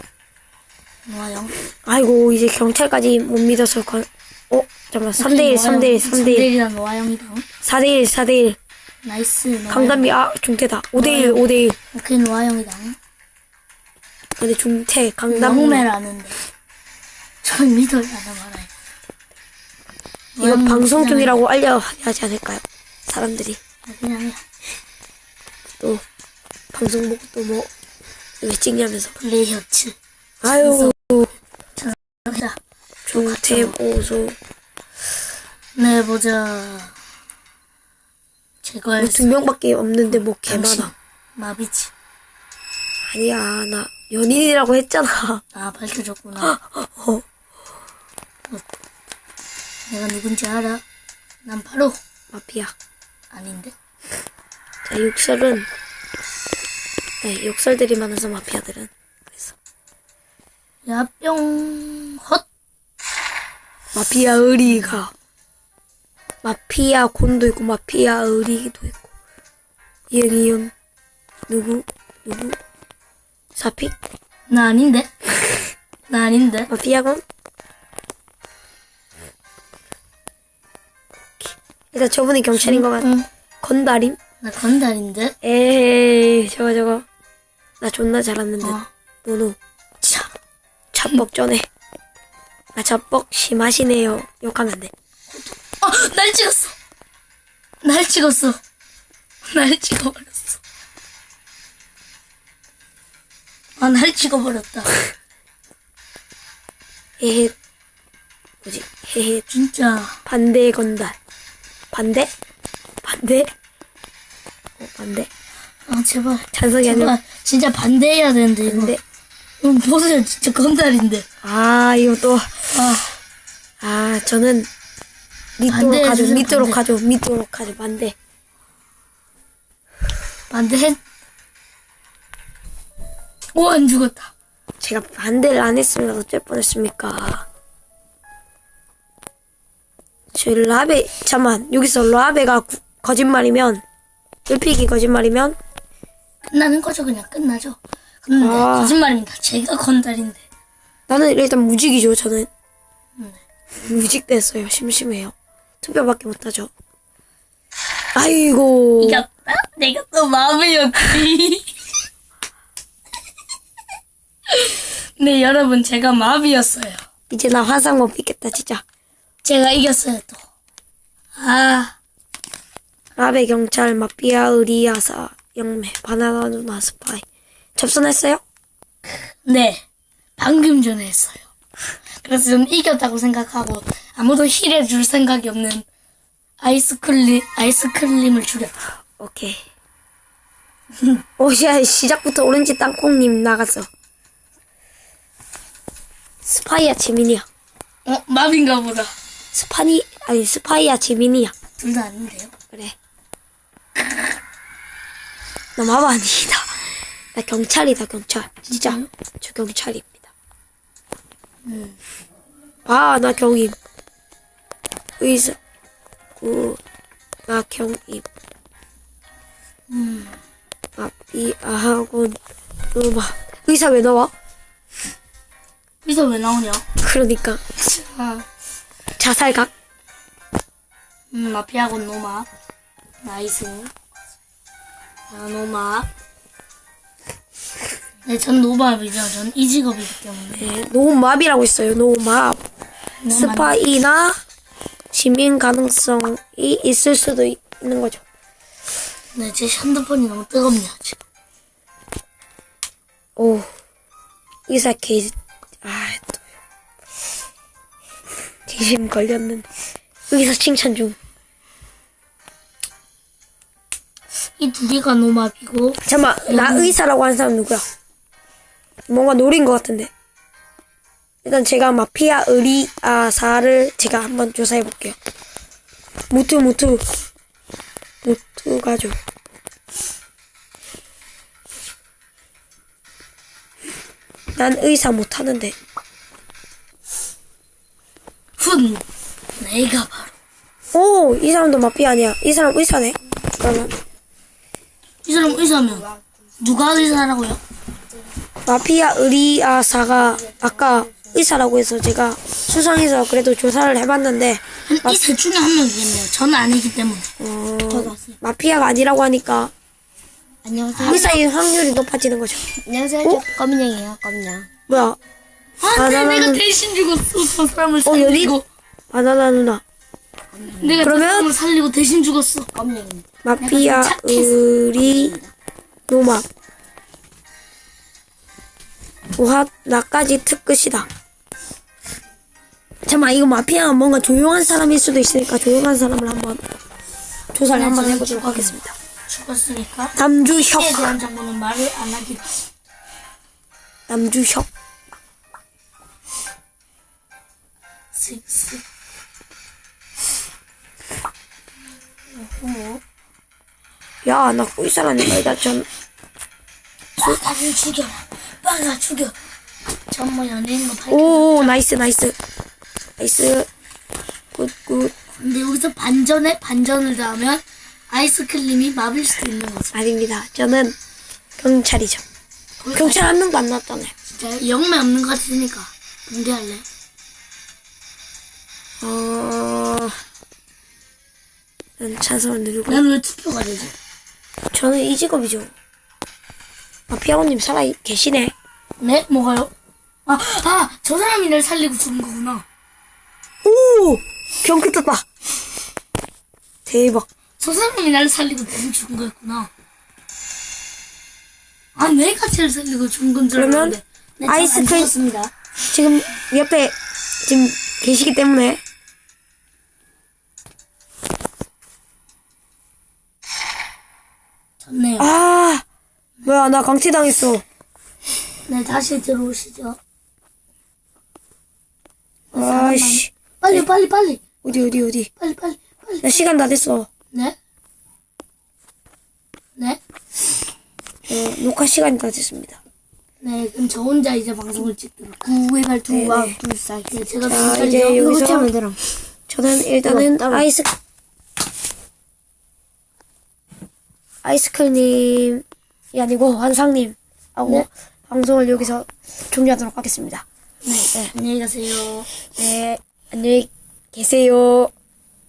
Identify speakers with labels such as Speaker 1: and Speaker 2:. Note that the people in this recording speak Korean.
Speaker 1: 노아요.
Speaker 2: 아이고, 이제 경찰까지 못 믿어서, 건, 어, 잠깐만. 3대1, 3대1, 3대1.
Speaker 1: 3대1이랑 노아형이다.
Speaker 2: 4대1, 4대1.
Speaker 1: 나이스.
Speaker 2: 강단비, 아, 중태다. 5대1, 5대1.
Speaker 1: 오케이, 노아형이다.
Speaker 2: 근데 중태, 강단비.
Speaker 1: 영매라는데. 저 믿어야 하나 말아요.
Speaker 2: 이거
Speaker 1: 노아형
Speaker 2: 방송
Speaker 1: 그냥-
Speaker 2: 중이라고 알려야 하지 않을까요? 사람들이.
Speaker 1: 그냥 해.
Speaker 2: 또, 방송 보고 또 뭐, 이거 찍냐면서.
Speaker 1: 플레이 셔츠.
Speaker 2: 아유,
Speaker 1: 자,
Speaker 2: 중태 보소.
Speaker 1: 네, 보자. 제거할
Speaker 2: 두 명밖에 없는데 뭐 개많아.
Speaker 1: 마비지.
Speaker 2: 아니야, 나 연인이라고 했잖아.
Speaker 1: 아, 밝혀졌구나.
Speaker 2: 어,
Speaker 1: 내가 누군지 알아? 난 바로
Speaker 2: 마피아.
Speaker 1: 아닌데.
Speaker 2: 자, 욕설은, 네, 욕설들이 많아서 마피아들은. 그래서.
Speaker 1: 야뿅 헛
Speaker 2: 마피아 의리가 마피아 곤도 있고 마피아 의리도 있고 이응 이응 누구 누구 사픽
Speaker 1: 나 아닌데? 나 아닌데?
Speaker 2: 마피아 곤 일단 저분이 경찰인 것 같아
Speaker 1: 응.
Speaker 2: 건달임
Speaker 1: 나 건달인데?
Speaker 2: 에이 저거 저거 나 존나 잘하는데
Speaker 1: 어.
Speaker 2: 노노
Speaker 1: 차.
Speaker 2: 잡벅 전에 나 잡벅 심하시네요 욕하면 안돼
Speaker 1: 어, 날 찍었어. 날 찍었어. 날 찍어버렸어. 아, 날 찍어버렸다.
Speaker 2: 헤헤 뭐지 헤헤
Speaker 1: 진짜.
Speaker 2: 반대 건달 반대 반대 어 반대
Speaker 1: 아, 제발.
Speaker 2: 아니고
Speaker 1: 제발. 진짜 반대해야 되는데, 이거.
Speaker 2: 반대
Speaker 1: 이거 보세요. 진짜 건달인데.
Speaker 2: 아 이거 또
Speaker 1: 아,
Speaker 2: 아 저는
Speaker 1: 반대해
Speaker 2: 하죠
Speaker 1: 주세요,
Speaker 2: 믿도록
Speaker 1: 반대.
Speaker 2: 하죠 믿도록 하죠 반대
Speaker 1: 반대해. 오, 안 죽었다.
Speaker 2: 제가 반대를 안 했으면 어쩔 뻔했습니까 저 라베 잠만 여기서 라베가 구- 거짓말이면 을픽이 거짓말이면
Speaker 1: 끝나는 거죠, 그냥. 끝나죠. 근데,
Speaker 2: 아.
Speaker 1: 거짓말입니다. 제가 건달인데.
Speaker 2: 나는 일단 무직이죠 저는
Speaker 1: 네.
Speaker 2: 무직됐어요 심심해요 투표밖에 못하죠 아이고
Speaker 1: 이겼다? 내가 또 마비였지. 네, 여러분, 제가 마비였어요.
Speaker 2: 이제 나 화상 못 믿겠다 진짜
Speaker 1: 제가 이겼어요, 또. 아,
Speaker 2: 라베 경찰 마피아 의리아사 영매 바나나 누나 스파이 접선했어요?
Speaker 1: 네. 방금 전에 했어요. 그래서 저는 이겼다고 생각하고, 아무도 힐해 줄 생각이 없는 아이스크림, 아이스크림을 줄였다.
Speaker 2: 오케이. 오시야 시작부터 오렌지 땅콩님 나갔어 스파이야 지민이야.
Speaker 1: 어, 마비인가 보다.
Speaker 2: 스파니 아니 스파이야 지민이야.
Speaker 1: 둘 다 아닌데요?
Speaker 2: 그래. 나 마마 아니다. 나 경찰이다 경찰. 진짜? 저 경찰입 니다 아나 경임 의사 구 나 경임 마피아하곤 음악 의사 왜 나와?
Speaker 1: 여기서 왜 나오냐?
Speaker 2: 그러니까
Speaker 1: 아,
Speaker 2: 자살각
Speaker 1: 음, 마피아고 노마. 나이스. 아, 노마. 네, 전 노마이죠. 전 이 직업이기 때문에.
Speaker 2: 네, 노마비라고 있어요 노마. 스파이나 시민 가능성이 있을 수도 있- 있는 거죠
Speaker 1: 네, 제 핸드폰이 너무 뜨겁네요, 지금.
Speaker 2: 오 의사 개 아, 또. 개심 걸렸는데. 의사 칭찬 중.
Speaker 1: 이두 개가 노마비고,
Speaker 2: 잠깐만, 나 의사라고 하는 사람 누구야? 뭔가 노린 것 같은데. 일단 제가 마피아 의리아사를 제가 한번 조사해 볼게요. 무투, 무투. 무투 가족. 난 의사 못하는데.
Speaker 1: 훈! 내가 바로.
Speaker 2: 오, 이 사람도 마피아 아니야. 이 사람 의사네. 그러면
Speaker 1: 이 사람 의사면, 누가 의사라고요?
Speaker 2: 마피아 의리아사가 아까 의사라고 해서 제가 수상해서 그래도 조사를 해봤는데
Speaker 1: 이셋 중에 한 명이겠네요. 저는 아니기 때문에.
Speaker 2: 어, 마피아가 아니라고 하니까
Speaker 3: 안녕하세요.
Speaker 2: 의사인 확률이 높아지는 거죠.
Speaker 3: 안녕하세요. 저 검은양이에요. 검은양.
Speaker 2: 뭐야?
Speaker 1: 아, 네,
Speaker 2: 나는-
Speaker 1: 내가 대신 죽었어. 저 사람을
Speaker 2: 어?
Speaker 1: 살리고.
Speaker 2: 바나나 누나.
Speaker 1: 내가
Speaker 2: 그러면-
Speaker 1: 저 사람을 살리고 대신 죽었어.
Speaker 3: 검은양입니다.
Speaker 2: 마피아
Speaker 1: 착해서.
Speaker 2: 의리 노마. 우핫 나까지 특끝이다. 잠깐만 이거 마피아가 뭔가 조용한 사람일 수도 있으니까 조용한 사람을 한번 조사를
Speaker 1: 네,
Speaker 2: 한번 해보도록. 하겠습니다.
Speaker 1: 죽었으니까.
Speaker 2: 남주혁
Speaker 1: 에 대한 정보는 말을 안 하기로.
Speaker 2: 남주혁
Speaker 1: 쓱쓱.
Speaker 2: 야나 의사라니까 일단 전
Speaker 1: 나를 죽여라. 빨리 죽여. 전뭐 연예인 거 밝혀.
Speaker 2: 오 나이스 나이스 나이스 굿 굿.
Speaker 1: 근데 여기서 반전에 반전을 더하면 아이스크림이 마블 수도 있는 거죠.
Speaker 2: 아닙니다. 저는 경찰이죠.
Speaker 1: 거기
Speaker 2: 경찰 한 명도 안 나왔잖아요.
Speaker 1: 진짜 영매 없는 것 같으니까 공개할래.
Speaker 2: 어, 난 찬성을 누르고.
Speaker 1: 난 왜 투표가 되지?
Speaker 2: 저는 이 직업이죠. 아, 피아노님 살아 계시네.
Speaker 1: 네? 뭐가요? 아, 아, 저 사람이 날 살리고 죽은 거구나.
Speaker 2: 오! 경크 떴다. 대박.
Speaker 1: 저 사람이 날 살리고 죽은 거였구나. 아, 내가 제일 살리고 죽은 건줄
Speaker 2: 그러면
Speaker 1: 알았는데. 네,
Speaker 2: 아이스크림-
Speaker 1: 죽었습니다.
Speaker 2: 지금 옆에 지금 계시기 때문에
Speaker 1: 좋네요.
Speaker 2: 아 뭐야 나 강퇴당했어.
Speaker 1: 네, 다시 들어오시죠.
Speaker 2: 아씨
Speaker 1: 빨리, 빨리, 빨리.
Speaker 2: 어디 어디 어디.
Speaker 1: 빨리, 빨리, 빨리.
Speaker 2: 나 시간 다 됐어.
Speaker 1: 네? 네?
Speaker 2: 어, 녹화 시간이 다 됐습니다.
Speaker 1: 네, 그럼 저 혼자 이제 방송을 찍도록. 구회갈 두와
Speaker 2: 네, 네.
Speaker 1: 둘살. 네, 제가
Speaker 2: 자,
Speaker 1: 둘살이요.
Speaker 2: 이제 여기서. 저는 일단은
Speaker 3: 따로.
Speaker 2: 아이스 아이스크림 이 아니고 환상님 하고
Speaker 1: 네.
Speaker 2: 방송을 여기서 종료하도록 하겠습니다.
Speaker 1: 네, 안녕히 가세요.
Speaker 2: 네 안녕히 계세요.